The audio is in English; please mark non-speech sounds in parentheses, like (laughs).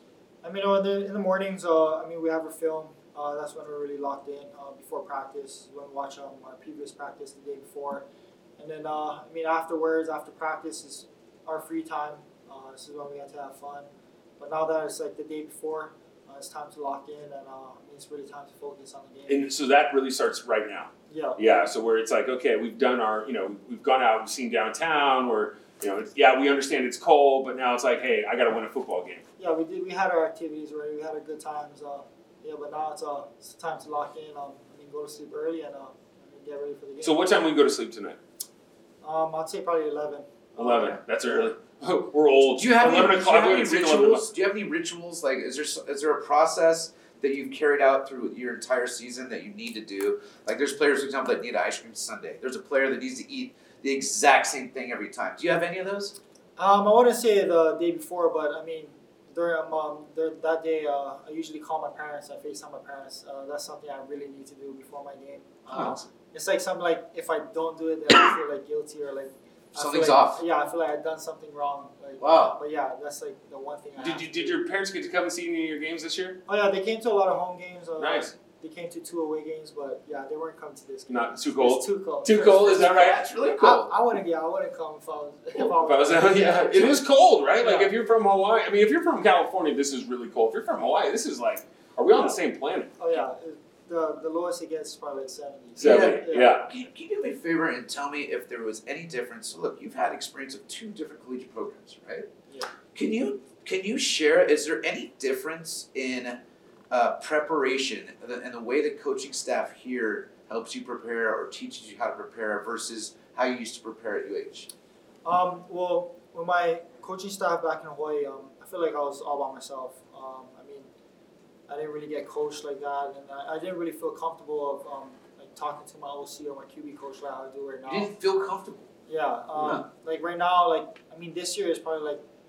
I mean, in the, in the mornings, uh, I mean, we have a film. Uh, that's when we're really locked in uh, before practice. We want to watch um, our previous practice the day before. And then, uh, I mean, afterwards, after practice is our free time. Uh, this is when we get to have fun. But now that it's like the day before, uh, it's time to lock in, and uh, I mean, it's really time to focus on the game. And so that really starts right now. Yeah. Yeah, so where it's like, okay, we've done our, you know, we've gone out, we've seen downtown, or you know, it's, yeah, we understand it's cold, but now it's like, hey, I got to win a football game. Yeah, we did. We had our activities already. We had our good times. Uh, yeah, but now it's, uh, it's time to lock in. Um, I mean, go to sleep early and uh, I mean, get ready for the game. So what time we go to sleep tonight? Um, I'd say probably 11. Eleven. That's early. (laughs) We're old. Do you have eleven any, do you o'clock? have we any haven't seen 11 o'clock. rituals? Do you have any rituals? Like, is there s- is there a process that you've carried out through your entire season that you need to do? Like, there's players, for example, that need an ice cream sundae. There's a player that needs to eat the exact same thing every time. Do you have any of those? Um, I wouldn't say the day before, but I mean, during um, dur that day, uh, I usually call my parents. I FaceTime my parents. Uh, that's something I really need to Uh, do before my game. Uh, It's like something like if I don't do it, then I feel like guilty or like I feel Something's like- off. Yeah, I feel like I've done something wrong. Like, Wow. But yeah, that's like the one thing. I Did have you to did do. your parents get to come and see any of your games this year? Oh yeah, they came to a lot of home games. Uh, Nice. They came to two away games, but yeah, they weren't coming to this game. Not too It's cold. Too cold. Too cold, is that right? That's really cool. I, I wouldn't. Yeah, I wouldn't come if I was. (laughs) If If I I was, was out, (laughs) (laughs) yeah, it is cold, right? Like Yeah. if you're from Hawaii, I mean, if you're from California, this is really cold. If you're from Hawaii, this is like, are we on the same planet? Oh yeah, it- the the lowest it gets is probably like seventy. Seventy, Yeah. yeah. Can, can you do me a favor and tell me if there was any difference? So look, you've had experience of two different collegiate programs, right? Yeah. Can you can you share? Is there any difference in uh, preparation and the- and the way the coaching staff here helps you prepare or teaches you how to prepare versus how you used to prepare at UH? Um, well, with my coaching staff back in Hawaii, um, I feel like I was all by myself. Um, I mean, I didn't really get coached like that, and I, I didn't really feel comfortable of um, like talking to my OC or my QB coach like how I do right now. You didn't feel comfortable. Yeah, um, Yeah. like right now, like I mean, this year is probably like